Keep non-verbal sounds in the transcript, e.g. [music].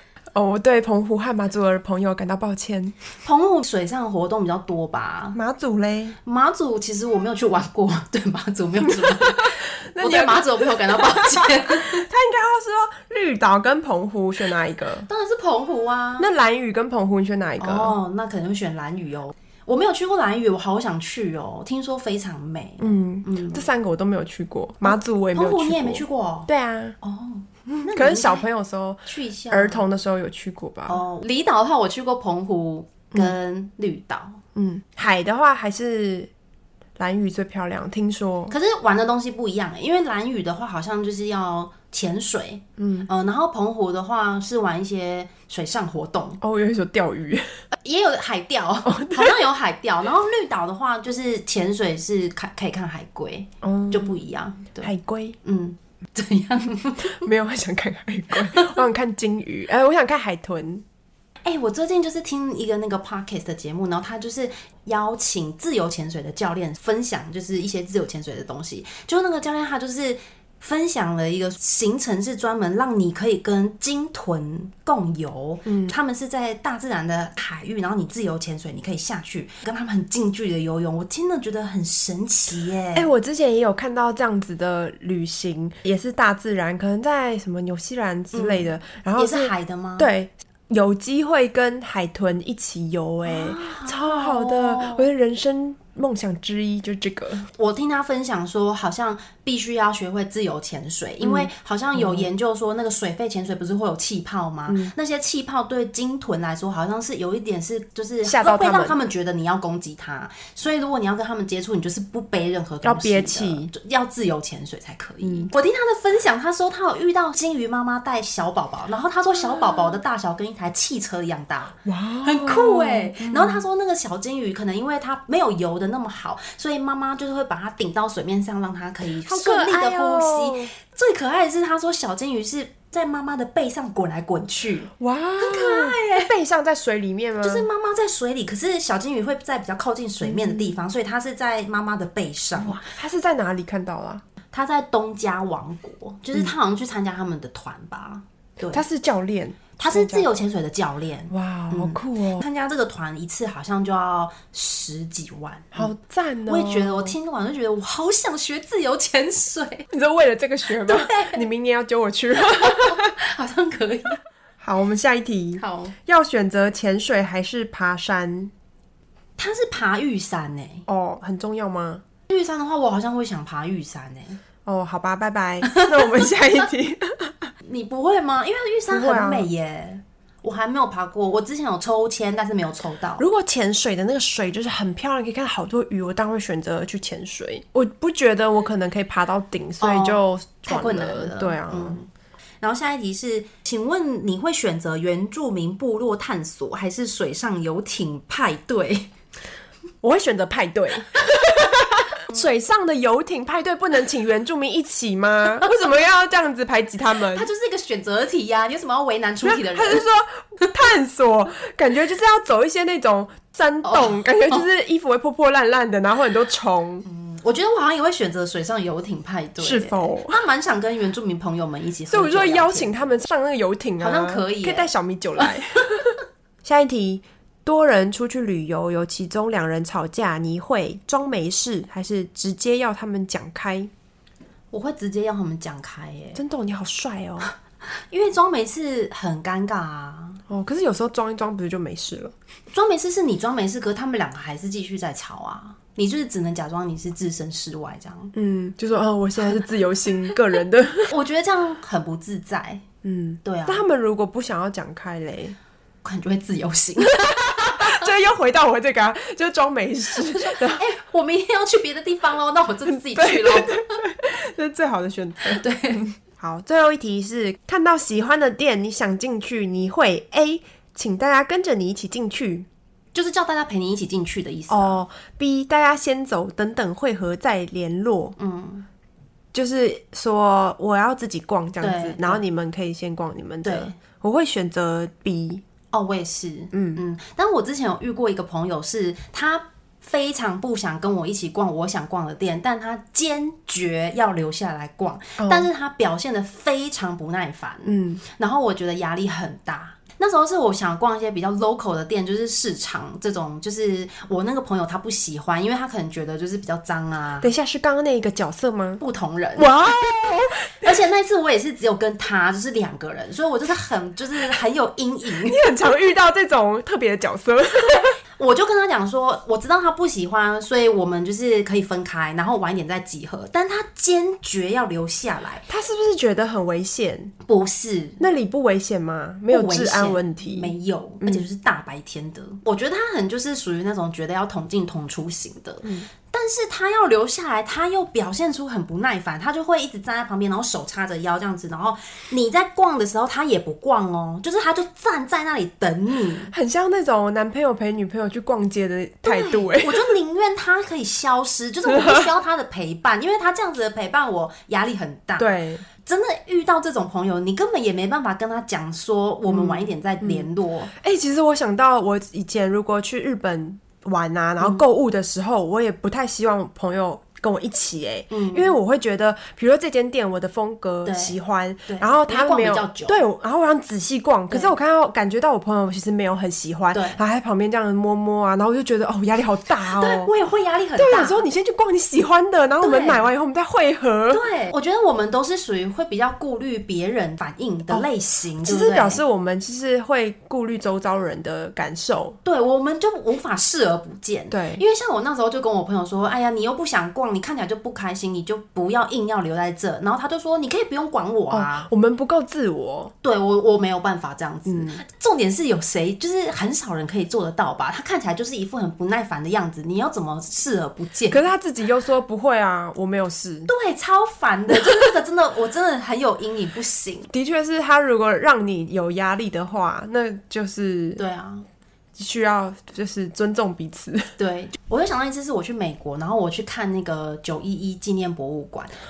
哦，我对澎湖和马祖的朋友感到抱歉。澎湖水上活动比较多吧？马祖嘞？马祖其实我没有去玩过， [laughs] 对马祖没有 [laughs] 去玩过，我你对有马祖的朋友感到抱歉。 [laughs] 他应该要说绿岛跟澎湖选哪一个？当然是澎湖啊。那蓝屿跟澎湖你选哪一个？哦，那可能会选蓝屿哦。我没有去过兰屿，我好想去哦，听说非常美。嗯嗯，这三个我都没有去过，马祖嗯我也没哦有去澎湖过，你也没去过哦，对啊，哦那你可能小应朋友的时候该，去一下儿童的时候有去过吧。哦。离岛的话，我去过澎湖跟绿岛，嗯，海的话还是蓝屿最漂亮，听说。可是玩的东西不一样欸，因为蓝屿的话好像就是要潜水，嗯、呃、然后澎湖的话是玩一些水上活动，哦，我有一首钓鱼，呃也有海钓，好像有海钓。然后绿岛的话就是潜水是看可以看海龟，嗯，就不一样。哦对，海 [laughs] 龟嗯，怎样？没有，我想看海龟，我想看金鱼，哎、我想看海豚。哎、我最近就是听一个那个 podcast 的节目，然后他就是邀请自由潜水的教练分享，就是一些自由潜水的东西。就那个教练他就是分享了一个行程，是专门让你可以跟鲸豚共游。嗯，他们是在大自然的海域，然后你自由潜水，你可以下去跟他们很近距离的游泳。我真的觉得很神奇耶！哎、我之前也有看到这样子的旅行，也是大自然，可能在什么纽西兰之类的，然后嗯也是海的吗？，对。有机会跟海豚一起游、哎、啊超好的！好好哦我的人生梦想之一就是这个。我听他分享说，好像必须要学会自由潜嗯水，因为好像有研究说，那个水肺潜水不是会有气泡吗？嗯那些气泡对鲸豚来说，好像是有一点是就是吓到会它们让他们觉得你要攻击它，所以如果你要跟他们接触，你就是不背任何东西的要憋气，嗯就要自由潜水才可以。我听他的分享，他说他有遇到鲸鱼妈妈带小宝宝，然后他说小宝宝的大小跟一台汽车一样大。哇，很酷哎、哦嗯然后他说那个小金鱼可能因为它没有游的那么好，所以妈妈就是会把它顶到水面上，让它可以好顺利的呼吸。可爱哦最可爱的是，他说小金鱼是在妈妈的背上滚来滚去，哇，很可爱耶！背上在水里面吗？就是妈妈在水里，可是小金鱼会在比较靠近水面的地方，所以它是在妈妈的背上。嗯哇，它是在哪里看到啊啦？它在东加王国，嗯就是他好像去参加他们的团吧。对，它是教练，他是自由潜水的教练。哇，好酷哦，参加这个团一次好像就要十几万，好赞哦！我也觉得，我听完就觉得我好想学自由潜水， [laughs] 你就为了这个学吗？你明年要揪我去。好像可以。 [laughs] 好，我们下一题，好，要选择潜水还是爬山？它是爬玉山呢、哦，很重要吗？玉山的话，我好像会想爬玉山欸呢、哦，好吧，拜拜。 [laughs] 那我们下一 [laughs] 题。你不会吗？因为玉山不会啊很美耶、我还没有爬过，我之前有抽签，但是没有抽到。如果潜水的那个水就是很漂亮，可以看好多鱼，我当然会选择去潜水。我不觉得我可能可以爬到顶，所以就哦太转困难了嗯对啊，然后下一题是，请问你会选择原住民部落探索，还是水上游艇派 [laughs] 对？我会选择派 [laughs] 对。水上的游艇派对不能请原住民一起吗？为什么要这样子排挤他们它？ [laughs] 就是一个选择题啊呀、你为什么要为难出题的人他？ [laughs] 就说探索，感觉就是要走一些那种山哦洞，感觉就是衣服会破破烂烂的，然后很多虫，我觉得我好像也会选择水上游艇派对、是？否？那蛮想跟原住民朋友们一起喝酒所以聊我天，就会邀请他们上那个游艇啊，好像可以耶可以带小米酒 [laughs] 来。下一题，多人出去旅游，有其中两人吵架，你会装没事，还是直接要他们讲开？我会直接让他们讲开耶，真的哦，你好帅哦！因为装没事很尴尬啊。 [laughs] 哦，可是有时候装一装，不是就没事了？装没事是你装没事，可是他们两个还是继续在吵啊。你就是只能假装你是置身事外这样，嗯，就说哦，我现在是自由心，个人 [laughs] 的。我觉得这样很不自在。嗯，对啊那，他们如果不想要讲开嘞， [laughs] 可能就会自由行。 [laughs] 就是又回到我这个、啊，就装没 [laughs] 事，哎、我明天要去别的地方喽，那我就自己去喽。这是最好的 [laughs] 选择。对，好，最后一题是看到喜欢的店，你想进去，你会 A 请大家跟着你一起进去就是叫大家陪你一起进去的意思。哦，B 大家先走，等等会合再联络。嗯，就是说我要自己逛这样子对，然后你们可以先逛你们的对。我会选择 B，哦，我也是，嗯嗯。但我之前有遇过一个朋友是，他非常不想跟我一起逛我想逛的店，但他坚决要留下来逛，但是他表现的非常不耐烦，嗯，然后我觉得压力很大。那时候是我想逛一些比较 local 的店，就是市场这种，就是我那个朋友他不喜欢，因为他可能觉得就是比较脏啊，等一下是刚刚那一个角色吗？不同人。哇哦，而且那次我也是只有跟他，就是两个人，所以我就是很就是很有阴影。你很常遇到这种特别的角色，我就跟他讲说，我知道他不喜欢，所以我们就是可以分开，然后晚一点再集合。但他坚决要留下来， [laughs] 他是不是觉得很危险？不是那里不危险吗？没有不危治险安问题，没有，而且就是大白天的。我觉得他很就是属于那种觉得要同进同出型的。但是他要留下来，他又表现出很不耐烦，他就会一直站在旁边，然后手叉着腰这样子。然后你在逛的时候，他也不逛哦，就是他就站在那里等你。很像那种男朋友陪女朋友去逛街的态度、哎，我就宁愿他可以消失，就是我不需要他的陪伴，因为他这样子的陪伴我压力很大。，对，真的遇到这种朋友，你根本也没办法跟他讲说我们晚一点再联络。哎、其实我想到我以前如果去日本玩啊，然后购物的时候，我也不太希望朋友。跟我一起哎、因为我会觉得，比如说这间店我的风格对喜欢对，然后你他要逛没有比较久对，然后我想仔细逛，可是我看到感觉到我朋友其实没有很喜欢，对然后还在旁边这样摸摸啊，然后我就觉得哦压力好大对，哦。我也会压力很对，大。有时候你先去逛你喜欢的，然后我们对买完以后我们再汇合。对，我觉得我们都是属于会比较顾虑别人反应的类型，对哦其不实对表示我们就是会顾虑周遭人的感受，对，我们就无法视而不见。对因为像我那时候就跟我朋友说，哎呀，你又不想逛，你看起来就不开心，你就不要硬要留在这。然后他就说，你可以不用管我啊。哦我们不够自我。对我，我没有办法这样子。嗯重点是有谁，就是很少人可以做得到吧？他看起来就是一副很不耐烦的样子，你要怎么视而不见？可是他自己又说不会啊，我没有事。对，超烦的， [laughs] 就是这个真的，我真的很有阴影，不行。的确是他如果让你有压力的话，那就是对啊，需要就是尊重彼此。 [laughs] 对，我就想到一次是我去美国，然后我去看那个九一一纪念博物馆，